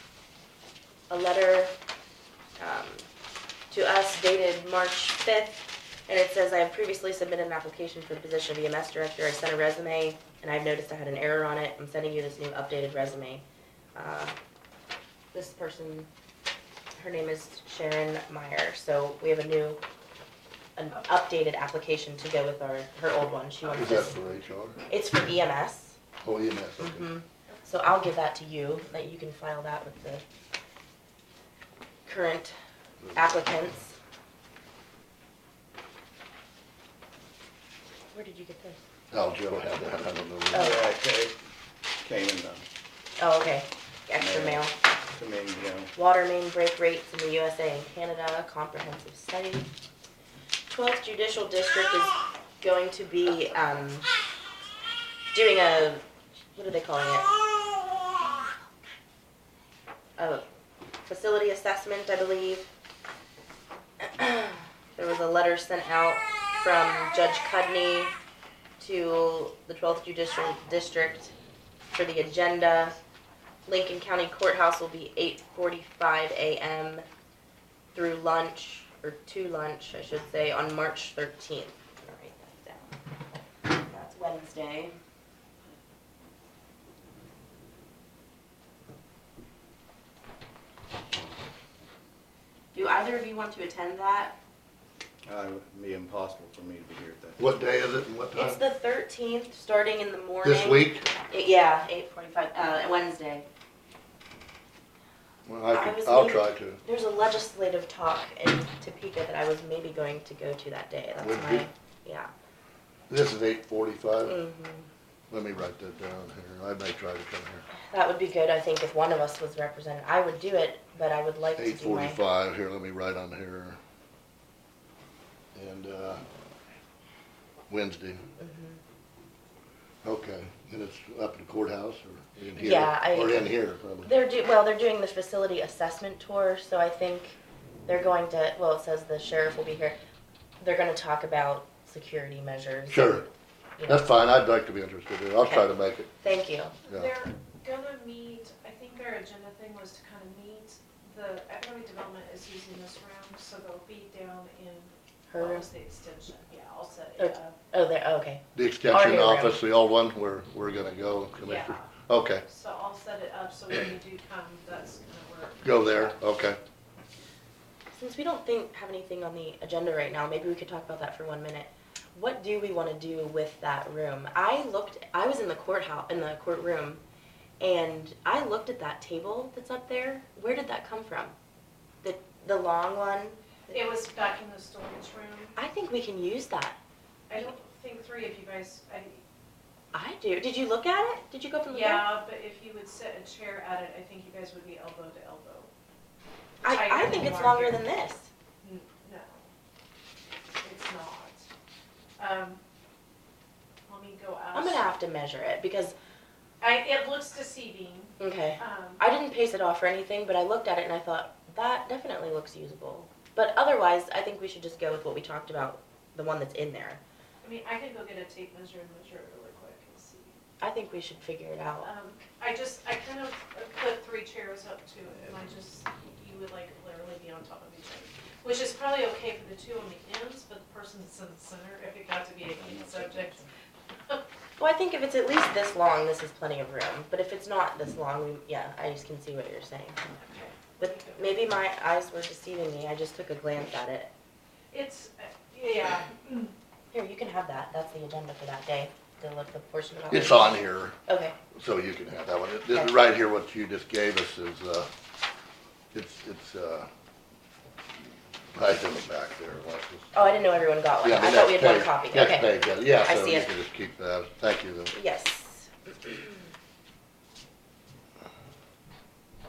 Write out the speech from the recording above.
a letter um, to us dated March fifth, and it says, I have previously submitted an application for the position of EMS director. I sent a resume, and I've noticed I had an error on it. I'm sending you this new updated resume. Uh, This person, her name is Sharon Meyer, so we have a new, an updated application to go with our, her old one. She wants Is to that for HR? it's for E EMS. Oh, EMS, okay. Mhm. So I'll give that to you, that you can file that with the current Mm-hmm. applicants. Where did you get this? Oh, Joe had that, I don't know. Oh. where- Yeah, it came in the, Oh, okay, extra mail. to me, you know, Water main break rates in the USA and Canada, comprehensive study. Twelfth Judicial District is going to be, um, doing a, what are they calling it? A facility assessment, I believe. There was a letter sent out from Judge Cudney to the twelfth judicial district for the agenda. Lincoln County Courthouse will be eight forty-five AM through lunch, or to lunch, I should say, on March thirteenth. That's Wednesday. Do either of you want to attend that? uh, it would be impossible for me to be here at that. What day is it and what It's time? the thirteenth, starting in the morning. Uh, This week? Y- Yeah, eight forty-five, uh, Wednesday. Well, I I could, was I'll leaving. try to. There's a legislative talk in Topeka that I was maybe going to go to that day. That's Would my, you? yeah. This is eight forty-five. Mhm. Let me write that down here. I may try to come here. That would be good, I think, if one of us was represented. I would do it, but I would like to Eight do my. forty-five, here, let me write on here. And, uh, Wednesday. Mhm. Okay, and it's up at the courthouse or in here? Yeah, I- Or in here, probably. They're do, well, they're doing the facility assessment tour, so I think they're going to, well, it says the sheriff will be here. They're gonna talk about security measures. Sure, you know. that's fine, I'd like to be interested in it. I'll try to make it, Thank you. yeah. They're gonna meet, I think our agenda thing was to kind of meet, the economic development is using this room, so they'll be down in, Her, what room- was the extension? Yeah, I'll set Or- it up. oh, there, oh, okay. The extension Audio room. office, the old one, where we're gonna go, Commissioner? Okay, So I'll set it up, so when you do come, that's gonna work. go there, okay. Since we don't think, have anything on the agenda right now, maybe we could talk about that for one minute. What do we wanna do with that room? I looked, I was in the courthouse, in the courtroom, and I looked at that table that's up there. Where did that come from? The, the long one? It was back in the storage room. I think we can use that. I don't think three of you guys, I, I do. Did you look at it? Did you go up and look at it? yeah, but if you would sit a chair at it, I think you guys would be elbow to elbow. Tighter I, I than think you it's are longer here. than this. N- No, it's not. Um, let me go ask. I'm gonna have to measure it because, I, it looks deceiving, okay. um, I didn't pace it off or anything, but I looked at it and I thought, that definitely looks usable. But otherwise, I think we should just go with what we talked about, the one that's in there. I mean, I could go get a tape measure and measure it really quick and see. I think we should figure it out. Um, I just, I kind of put three chairs up to it, and I just, you would like literally be on top of each other. Which is probably okay for the two on the ends, but the person that's in the center, if it got to be a heat subject, Well, I think if it's at least this long, this is plenty of room. But if it's not this long, we, yeah, I just can see what you're saying. okay. But maybe my eyes were deceiving me. I just took a glance at it. It's, uh, yeah, Here, you can have that. That's the agenda for that day. The, the portion about. It's on here, Okay. so you can have that one. It- This, right here, what you just gave us is, uh, it's, it's, uh, right in the back there, Alexis. Oh, I didn't know everyone got one. Yeah, the I thought we next had one page. copy. Next Okay. page, yeah, yeah, I so see you it. can just keep that, thank you. though. Yes, Uh,